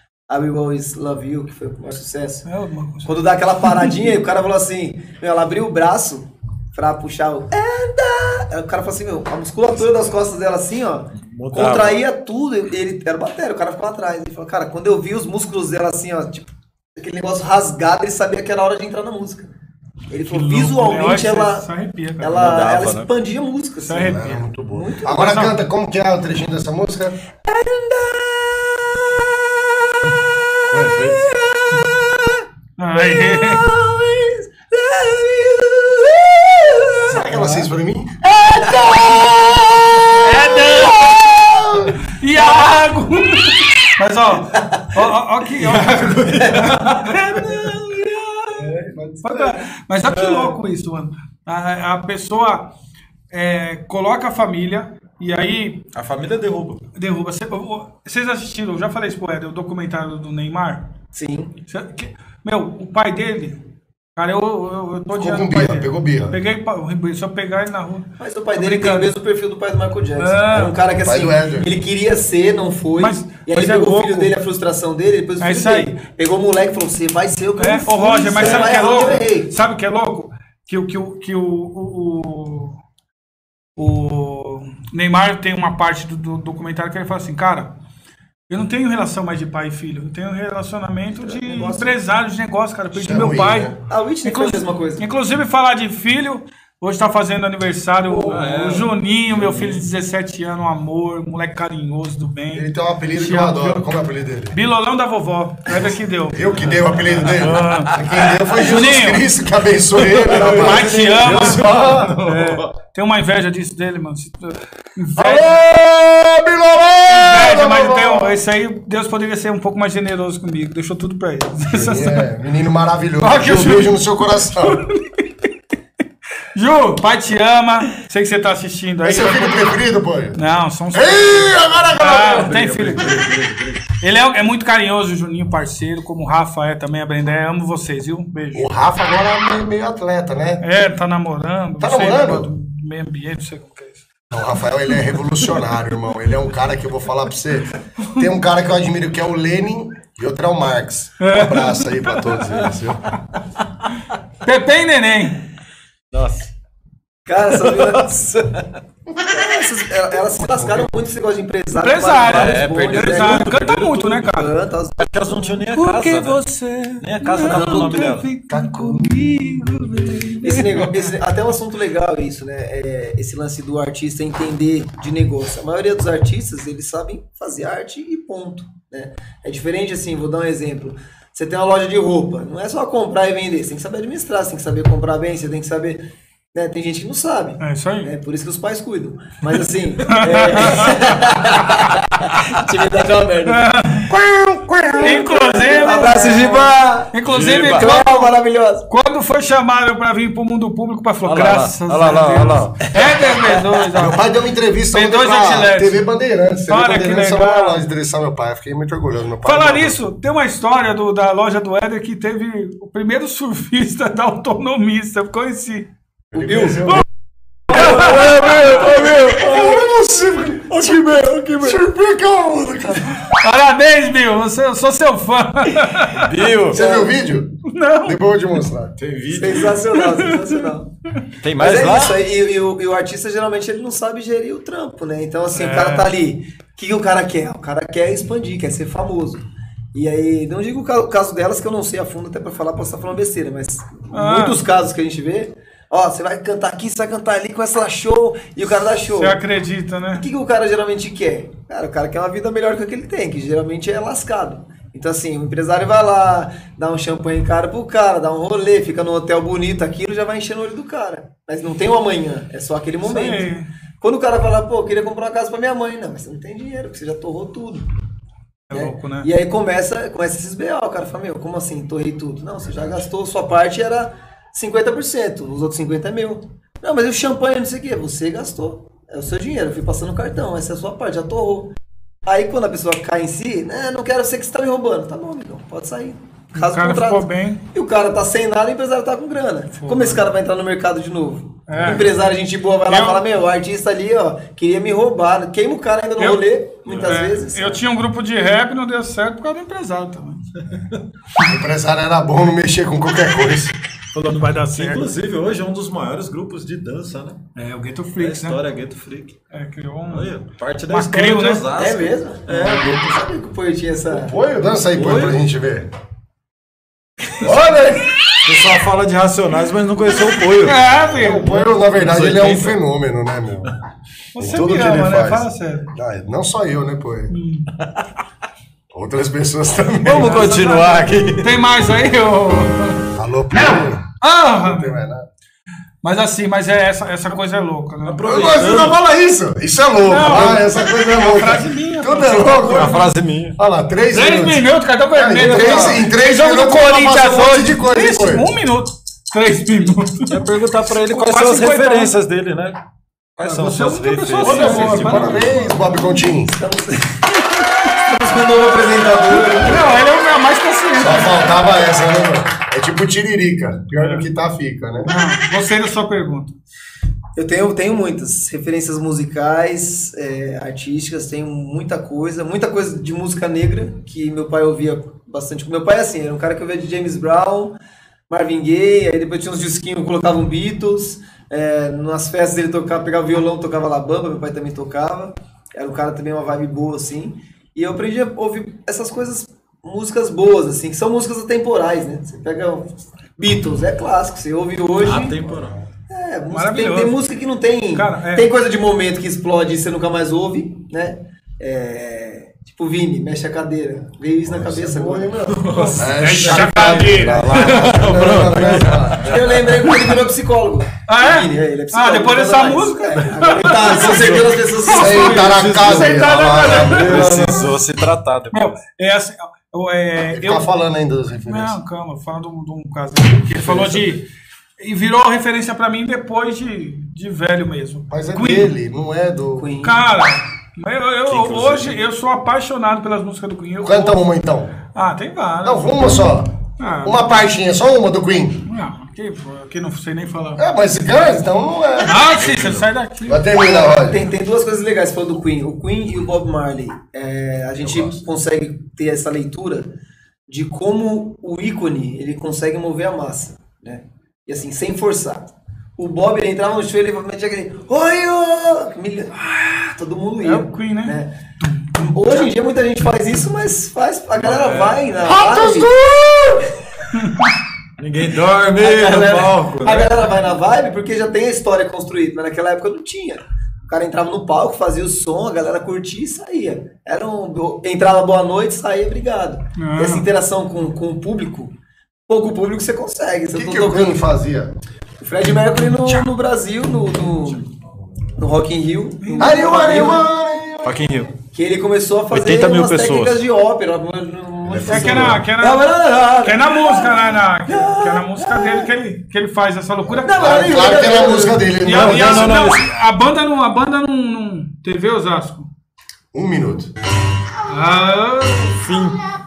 I Will Always Love You, que foi o maior sucesso. É Quando dá aquela paradinha, o cara falou assim, meu, ela abriu o braço pra puxar o. O cara falou assim, meu, a musculatura das costas dela assim, ó, Mudava. contraía tudo. Ele era batéria, o cara ficou atrás. Ele falou, cara, quando eu vi os músculos dela assim, ó, tipo, aquele negócio rasgado, ele sabia que era hora de entrar na música. Ele falou, louco, né? visualmente Olha, ela, arrepia, ela, Mudava, ela né? expandia a música. Assim, arrepia. É muito bom. Muito Agora bom. canta, como que é o trechinho dessa música? Ai, Será que ela fez pra mim? Iago! Mas ó, ó, ó, ó que. Ó, Mas olha que louco isso, mano. A, a pessoa é, coloca a família e aí A família derruba. derruba. Cê- Vocês assistiram, eu já falei isso pro Éder, o documentário do Neymar? Sim. Cê- que- Meu, o pai dele. Cara, eu, eu, eu tô Ficou com birra, dele. pegou birra. Peguei, eu pegar ele na rua. Mas o pai Tô dele tem o brincando. mesmo perfil do pai do Michael Jackson. É. Era um cara que Pai assim, ele queria ser, não foi. Mas- e aí ele é pegou o filho dele, a frustração dele, depois o É filho isso aí. dele. Pegou o moleque e falou: Você vai ser o que eu É, fui, ô Roger, mas sabe o que é louco? eu errei." Sabe o que é louco? Que, o- que, o- que o, o, o, o Neymar tem uma parte do, do documentário que ele fala assim, cara, eu não tenho relação mais de pai e filho, eu tenho um relacionamento de empresário, de negócio, cara. Eu perdi é meu ruim, pai. né? A Whitney foi a mesma coisa. Inclusive, falar de filho, hoje tá fazendo aniversário o- é. o Juninho, meu filho de 17 anos, um amor, moleque carinhoso do bem. Ele tem um apelido que eu amo, adoro. Como é o apelido dele? Bilolão da vovó, é que deu. Eu que dei o apelido dele. Ah. Quem deu foi Jesus Juninho. Cristo que abençoe ele. rapaz. Pai te ama. Eu só- É, tem uma inveja disso dele, mano. Inveja. Alô, Bilolão! Inveja, mas tem um, esse aí, Deus poderia ser um pouco mais generoso comigo. Deixou tudo pra ele. É, menino maravilhoso. Ah, que ju- beijo no seu coração. Ju, pai te ama. Sei que você tá assistindo aí. É seu filho preferido, pô? Não, são os. Ih, agora, Ah, agora! não tem filho. Ele é, é muito carinhoso, o Juninho, parceiro, como o Rafa é também, a Brendé. Amo vocês, viu? Beijo. O Rafa agora é meio, meio atleta, né? É, tá namorando. Tá sei, namorando? Meio ambiente, não sei como que é isso. Não, o Rafael, ele é revolucionário, irmão. Ele é um cara que eu vou falar pra você. Tem um cara que eu admiro que é o Lenin e outro é o Marx. Um abraço aí pra todos eles, viu? Pepe e Neném. Nossa. Cara, essa meninas. Essas- elas se lascaram muito esse negócio de empresário. Empresário, é, bons, né? Empresário. Canta muito, né, cara? Canta, as- Acho que elas não tinham nem a casa. né? você. Nem a casa dava o nome dela. Comigo, baby. Esse negócio, esse- até um assunto legal isso, né? É, esse lance do artista entender de negócio. A maioria dos artistas, eles sabem fazer arte e ponto, né? É diferente assim, vou dar um exemplo. Você tem uma loja de roupa, não é só comprar e vender, você tem que saber administrar, você tem que saber comprar bem, você tem que saber... né? Tem gente que não sabe. É isso aí. É por isso que os pais cuidam. Mas assim. é... Atividade é uma merda. Inclusive, Abraço, Giba! inclusive Giba. quando, Tchau, maravilhosa! quando foi chamado pra vir pro mundo público, pra falar, Olha lá, graças olha lá, a Deus. olha lá. É D2, Meu pai deu uma entrevista Tem ontem dois pra. TV Bandeirantes. TV Olha que Bandeirantes legal. de entrevistar meu pai. Fiquei muito orgulhoso. Meu pai Falar é nisso, tem uma história do, da loja do Éder que teve o primeiro surfista da autonomista. Eu conheci. O Bill. Parabéns, Bill. Você, eu sou seu fã. Bill, Você viu o vídeo? Não. Depois eu vou te mostrar. tem vídeo. Sensacional, sensacional. Tem Mas mais é lá? isso, e, e o, e o artista geralmente ele não sabe gerir o trampo, né? Então, assim, É. o cara tá ali. O que, que o cara quer? O cara quer expandir, quer ser famoso. E aí, não digo o ca- o caso delas que eu não sei a fundo até pra falar, posso estar falando besteira, mas Ah. muitos casos que a gente vê, ó, você vai cantar aqui, você vai cantar ali, com essa show, e o cara dá show. Você acredita, né? O que, que o cara geralmente quer? Cara, o cara quer uma vida melhor que a que ele tem, que geralmente é lascado. Então, assim, o empresário vai lá, dá um champanhe caro pro cara, dá um rolê, fica num hotel bonito, aquilo já vai enchendo o olho do cara. Mas não tem um amanhã, é só aquele momento. Quando o cara fala, pô, eu queria comprar uma casa pra minha mãe, não, mas você não tem dinheiro, porque você já torrou tudo. É louco, né? E aí começa, começa esses BO, o cara fala, meu, como assim, torrei tudo? Não, você já gastou, sua parte era 50%, os outros 50% é meu. Não, mas e o champanhe, não sei o quê, você gastou. É o seu dinheiro, eu fui passando o cartão, essa é a sua parte, já torrou. Aí quando a pessoa cai em si, né, não quero ser que você tá me roubando. Tá bom, amigão, pode sair. Caso O cara contrato. ficou bem. E o cara tá sem nada, o empresário tá com grana. Como esse cara vai entrar no mercado de novo? É. O empresário, gente boa, vai lá Eu- e fala, meu, o artista ali, ó, queria me roubar. Queima o cara ainda no Eu- rolê, muitas É, vezes. Eu tinha um grupo de rap não deu certo por causa do empresário também. O empresário era bom não mexer com qualquer coisa. Falou, não vai dar certo. Inclusive, hoje é um dos maiores grupos de dança, né? É, o Ghetto Da Freaks, né? história Ghetto Freak. É, criou um... Olha, parte da história né? Osasco. É mesmo? É, não sabia que o Poio tinha essa... Põe, dança aí, Oi? pra gente ver. Olha aí! O pessoal fala de Racionais, mas não conheceu o Poio. É, O velho. Poio, na verdade, ele é um 80. fenômeno, né, meu? Você tudo me que ele ama, né? faz. Fala sério. Ah, não só eu, né, Poio? Outras pessoas também. Vamos continuar aqui. Tem mais aí, ô... Poio? Ah, Não tem mais nada. mas assim, mas é essa, essa coisa é louca, né? Mas você não fala isso! Isso é louco! Não, ah, essa coisa é louca. frase minha, Tudo é louco. Uma frase minha. Olha lá, três, Três minutos. minutos, cartão vermelho. em três- em três jogo do minutos eu Corinthians um hoje. de coisa Isso, depois. um minuto. Três minutos. Eu ia perguntar pra ele quais são as 50 referências dele, né? Quais são as é a suas referências? parabéns. música? Parabéns, Bob Continho. Com um novo apresentador. Não, ele é o meu mais consciente. Só faltava essa, né, mano? É tipo tiririca. Pior do que tá, fica, né? Não, gostei da sua pergunta. Eu tenho, tenho muitas referências musicais, é, artísticas, tenho muita coisa, muita coisa de música negra que meu pai ouvia bastante. Meu pai é assim, era um cara que ouvia de James Brown, Marvin Gaye, aí depois tinha uns disquinhos, colocavam Beatles, é, nas festas ele tocava, pegava violão, tocava La Bamba, meu pai também tocava, era um cara também uma vibe boa assim, e eu aprendi a ouvir essas coisas, músicas boas assim, que são músicas atemporais, né? Você pega Beatles, é clássico, você ouve hoje... Atemporal. É, música, tem, tem música que não tem. Cara, é. Tem coisa de momento que explode e você nunca mais ouve, né? É, tipo, Vini, mexe a cadeira. Veio isso na cabeça agora. É, Mexe a cadeira. Eu lembrei quando ele virou psicólogo. Ah, é? Vini, ele é psicólogo. Ah, depois dessa música? É, agora ele tá consertando as pessoas. Senta na cadeira. Sentar na lá, Precisou se tratar depois. Meu, é assim, eu, é, eu, Ficar falando ainda das referências. Não, calma, falando de um, de um caso que ele falou de. E virou referência pra mim depois de, de velho mesmo. Mas é Queen. dele, não é do. Queen. Cara, eu, eu- Que, hoje eu sou apaixonado pelas músicas do Queen. Eu Canta uma então. Ah, tem várias. Não, uma só. Ah, Uma partinha, só uma do Queen. Não, que, que não sei nem falar. É, mas canta, então não é. Ah, sim, você sai daqui. Vai terminar, olha. Tem, tem duas coisas legais, você falou do Queen. O Queen e o Bob Marley. É, a gente consegue ter essa leitura de como o ícone ele consegue mover a massa, né? E assim, sem forçar. O Bob ele entrava no show e ele metia aquele Oi! ô!" Ah, todo mundo ia. É o Queen, né? Hoje em dia muita gente faz isso, mas faz, a galera vai na Ratos vibe. Ninguém dorme A no galera, palco. a né? galera vai na vibe porque já tem a história construída, mas naquela época não tinha. O cara entrava no palco, fazia o som, a galera curtia e saía. Era um, entrava boa noite, saía, obrigado. Ah. Essa interação com, com o público, pouco público você consegue. O que, não que o Queen fazia? Fred Mercury no, no Brasil, no, no, no Rock in Rio. no Rock in Rio, ariu. Rock in Rio. Que ele começou a fazer 80 mil umas pessoas. técnicas de ópera. É que é na, que é na, não, que é na música, né? Na, que, que é na música dele que ele, que ele faz essa loucura. Não, Claro, não, claro que era a música dele. E a, Não, e a- não, não, não, a banda não, a banda não, não TV Osasco. Um minuto. Ah,